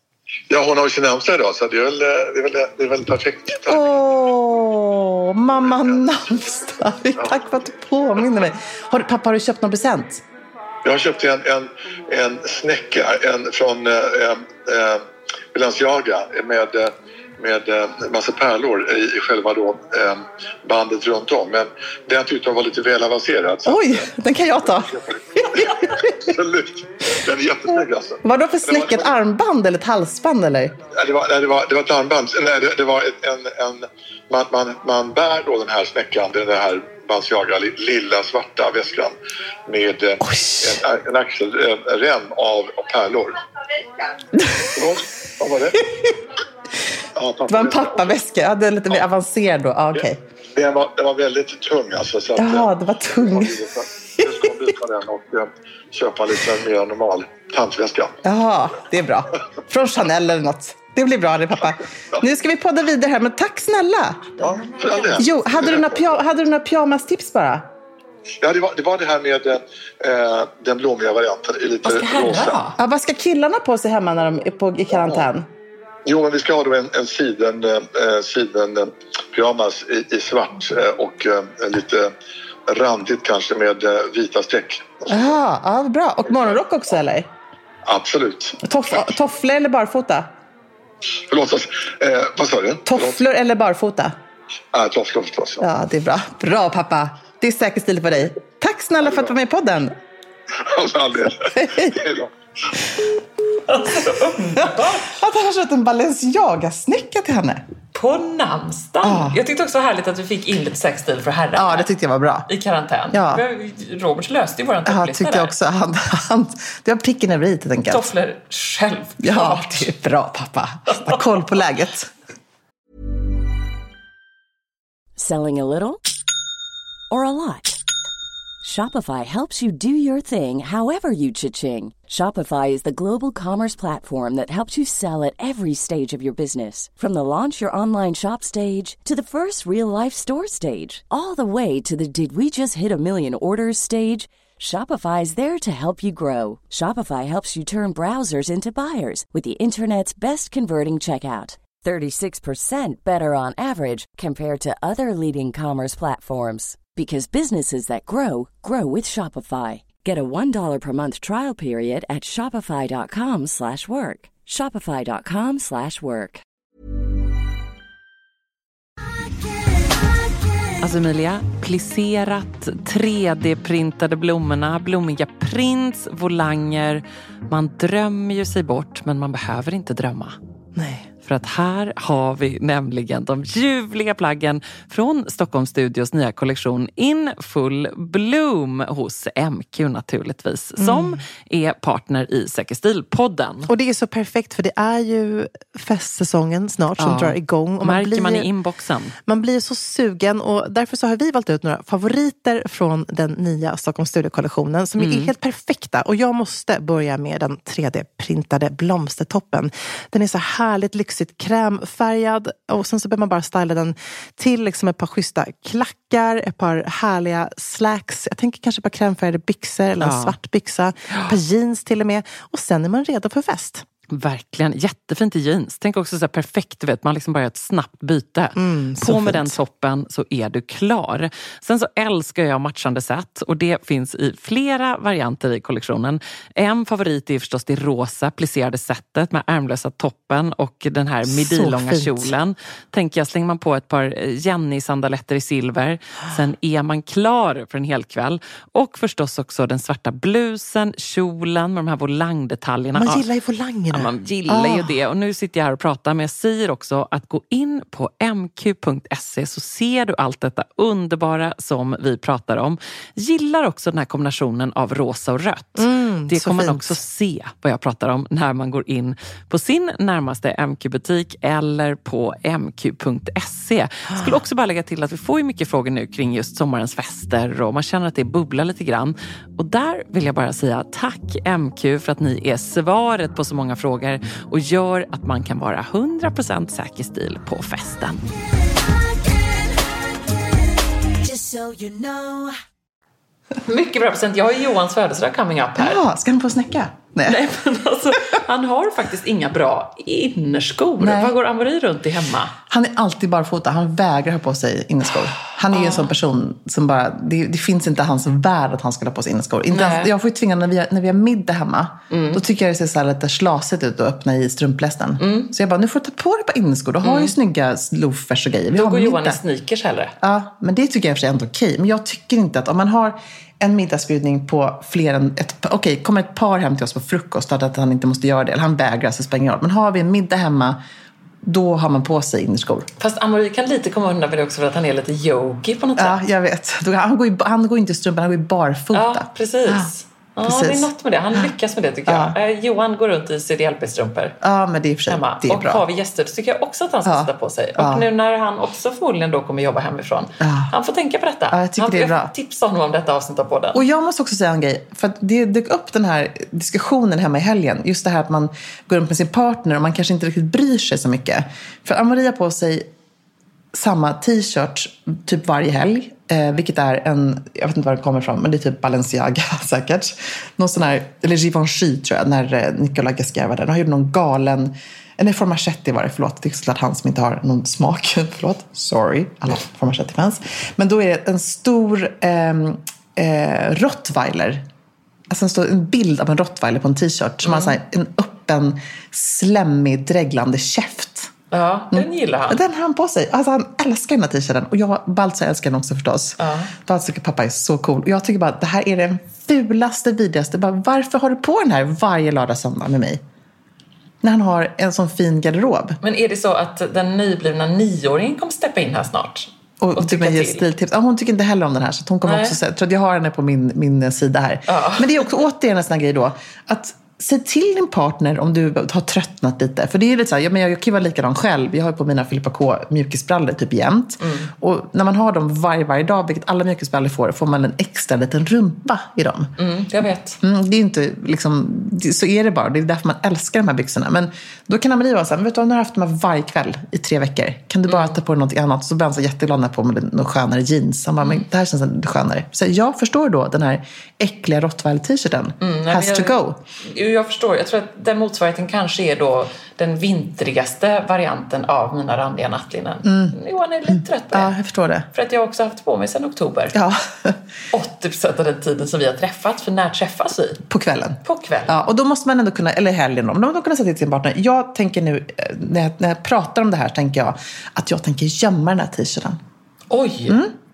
Ja, hon har sin namnsdag idag så det är väl, det är väl, det är väl perfekt. Åh, oh, mamma namnsdag. Tack för att du påminner mig. Har, pappa, har du köpt någon present? Jag har köpt en, en, en snäcka en från eh, eh, Balenciaga med eh, med eh, massa pärlor i, själva då, eh, bandet runt om. Men den tyckte jag var lite väl avancerad. Oj, den kan jag ta. Absolut. Den är jättesnygg alltså. Vad då för snäck? Ett armband eller ett halsband eller? Det var, nej, det var, det var ett armband. Nej, det, det var en, en, man, man, man bär då den här snäckan, den här Balenciaga lilla svarta väskan med eh, en, en axelrem av, av pärlor. Vad var det? Ja, det var en pappaväska. Ja, det är lite mer avancerad då. Ah, okay. den, var, den var väldigt tung alltså. Så Jaha, det var tung. Jag ska byta den och eh, köpa lite mer normal tantväska. Jaha, det är bra. Från Chanel eller något. Det blir bra det pappa. Nu ska vi podda vidare här, men tack snälla. Ja, för all Jo, hade du några, hade du några pyjamastips bara? Ja, det var, det var det här med eh, den blommiga varianten i lite rosa. Ja, vad ska killarna på sig hemma när de är på, i karantän? Jo, men vi ska ha då en, en siden, eh, siden eh, pyjamas i, i svart eh, och eh, lite randigt kanske med eh, vita streck. Jaha, ja, bra. Och morgonrock också eller? Absolut. Toff, tofflor eller barfota? Förlåt, eh, vad sa du? Tofflor eller barfota? Ja, äh, tofflor förstås. Ja. ja, det är bra. Bra pappa. Det är säker stil för dig. Tack snälla för att du var med i podden. För all del. Alltså underbart! att han har köpt en Balenciaga-snäcka till henne. På namnsdagen? Ah. Jag tyckte också härligt att vi fick in lite sexstil för herrar. Ja, det tyckte jag var bra. I karantän. Ja. Robert löste ju våran topplista Ja, tyckte jag också. Han, han, det var pricken över i helt enkelt. Tofflor, självklart. Ja, det är bra pappa. Ha koll på läget. Selling a little or a lot? Shopify helps you do your thing however you cha-ching. Shopify is the global commerce platform that helps you sell at every stage of your business. From the launch your online shop stage to the first real life store stage, all the way to the did we just hit a million orders stage. Shopify is there to help you grow. Shopify helps you turn browsers into buyers with the internet's best converting checkout. 36% better on average compared to other leading commerce platforms because businesses that grow grow with Shopify. Get a $1 per month trial period at shopify.com/work. shopify.com/work. Alltså Emilia, plisserat, 3D-printade blommorna, blommiga prints, volanger. Man drömmer ju sig bort, men man behöver inte drömma. Nej. För att här har vi nämligen de ljuvliga plaggen från Stockholm Studios nya kollektion In Full Bloom hos MQ naturligtvis, som är partner i Säker Stil-podden. Och det är så perfekt för det är ju festsäsongen snart som Ja. drar igång. Och Märker blir, man i inboxen. man blir så sugen och därför så har vi valt ut några favoriter från den nya Stockholm Studio-kollektionen som är helt perfekta. Och jag måste börja med den 3D-printade blomstertoppen. Den är så härligt lyxigt krämfärgad och sen så behöver man bara styla den till liksom ett par schyssta klackar, ett par härliga slacks. Jag tänker kanske på krämfärgade byxor eller en Ja. svart byxa, ett par jeans till och med. Och sen är man redo för fest. Verkligen, jättefint i jeans. Tänk också så perfekt, vet, man liksom bara gör ett snabbt byte. så På med fint. den toppen så är du klar. Sen så älskar jag matchande set och det finns i flera varianter i kollektionen. En favorit är förstås det rosa plisserade setet med ärmlösa toppen och den här midilånga kjolen. Tänker jag, slänger man på ett par Jenny-sandaletter i silver, sen är man klar för en hel kväll. Och förstås också den svarta blusen, kjolen med de här volangdetaljerna. Man gillar ju volangerna. Man gillar ju Ah. det. Och nu sitter jag här och pratar, men jag säger också att gå in på mq.se så ser du allt detta underbara som vi pratar om. Gillar också den här kombinationen av rosa och rött. det Mm, så kommer man också se vad jag pratar om när man går in på sin närmaste MQ-butik eller på mq.se. Skulle också bara lägga till att vi får ju mycket frågor nu kring just sommarens fester och man känner att det bubblar lite grann. Och där vill jag bara säga tack MQ för att ni är svaret på så många frågor och gör att man kan vara 100% säker stil på festen. Mycket bra present. Jag har Johans födelsedag coming up här. Ja, ska han få snäcka? Nej. Nej, men alltså, han har faktiskt inga bra innerskor. Nej. Vad går Amori runt i hemma? Han är alltid barfota. Han vägrar ha på sig innerskor. Han är ju en sån person som bara... Det, det finns inte hans värld att han skulle ha på sig innerskor. Inte ens, jag får ju tvinga när vi när vi har middag hemma. Då tycker jag det ser så här lite slasigt ut att öppna i strumplästen. Så jag bara, nu får du ta på dig par innerskor. Du har ju snygga loafers och grejer. Vi Då går Johan i middag. sneakers hellre. Ja, men det tycker jag i och för sig är ändå okej. Men jag tycker inte att om man har en middagsbjudning på fler än ett par, okej, kommer ett par hem till oss på frukost, att han inte måste göra det, eller han vägrar, så spelar ingen roll. Men har vi en middag hemma, då har man på sig innerskor. Fast Amori kan lite komma undan med det också för att han är lite yogi på något Ja, sätt. jag vet. Han går, ju, han går inte i strumpan, han går i barfota. Ja, precis. Ja, precis. det är något med det. Han lyckas med det tycker jag. Eh, Johan går runt i CDLP-strumpor Ja, men det är för sig hemma. det är och bra. har vi gäster så tycker jag också att han ska Ja. sätta på sig. Och Ja. nu när han också förmodligen då kommer jobba hemifrån. Han får tänka på detta. Ja, jag tycker han, det är bra. tipsa honom om detta avsnitt av podden. Och jag måste också säga en grej. För det dök upp den här diskussionen hemma i helgen. Just det här att man går runt med sin partner och man kanske inte riktigt bryr sig så mycket. För Amaria på sig samma t-shirt typ varje helg. Eh, vilket är en, jag vet inte var det kommer ifrån, men det är typ Balenciaga säkert. Någon sån här, eller Givenchy tror jag, när eh, Nicolas Gasquet var där. Han gjorde någon galen, nej Formagetti var det, förlåt. Det är såklart han som inte har någon smak. förlåt, sorry, alla Formagetti-fans. Men då är det en stor ehm, eh, rottweiler. Alltså en, stor, en bild av en rottweiler på en t-shirt som har så här, en öppen, slemmig, dreglande käft. Ja, den gillar han. Den har han på sig. Alltså han älskar den här t-shirten. Och jag, Baltzar älskar den också förstås. Ja. Baltzar tycker pappa är så cool. Och jag tycker bara att det här är den fulaste, vidrigaste. Bara, varför har du på den här varje lördag söndag med mig? När han har en sån fin garderob. Men är det så att den nyblivna nioåringen kommer steppa in här snart? Och, och tycka till? stiltips. Ja, hon tycker inte heller om den här. Så hon kommer Nej. också säga, jag tror att jag har henne på min, min sida här. Ja. Men det är också återigen en sån här grej då. Att Säg till din partner om du har tröttnat lite. För det är lite så här, ja, men jag kan ju vara likadan själv. Jag har ju på mina Filippa K mjukisbrallor typ jämt. Mm. Och när man har dem varje, varje dag, vilket alla mjukisbrallor får, får man en extra liten rumpa i dem. Mm, jag vet. Mm, det är inte liksom, det, så är det bara. Det är därför man älskar de här byxorna. Men då kan Amalie vara så här, vet du nu har jag haft de här varje kväll i tre veckor. Kan du bara ta på dig något annat? Så blir han så jätteglad när jag på mig något skönare jeans. Han bara, men det här känns lite skönare. Så jag förstår då den här äckliga rottweiler-t-shirten. Mm, Has men to jag- jag förstår. Jag tror att den motsvarigheten kanske är då den vintrigaste varianten av mina randiga nattlinnen. Mm. Johan är lite trött på det. Ja, jag förstår det. För att jag också haft på mig sedan oktober. Ja. 80% av den tiden som vi har träffats. För när träffas vi? På kvällen. På kvällen. Ja, och då måste man ändå kunna, eller helgen då, då måste man kunna säga till sin partner. Jag tänker nu, eh, när jag, när jag pratar om det här, tänker jag att jag tänker gömma den här t-shirten. Oj! Mm.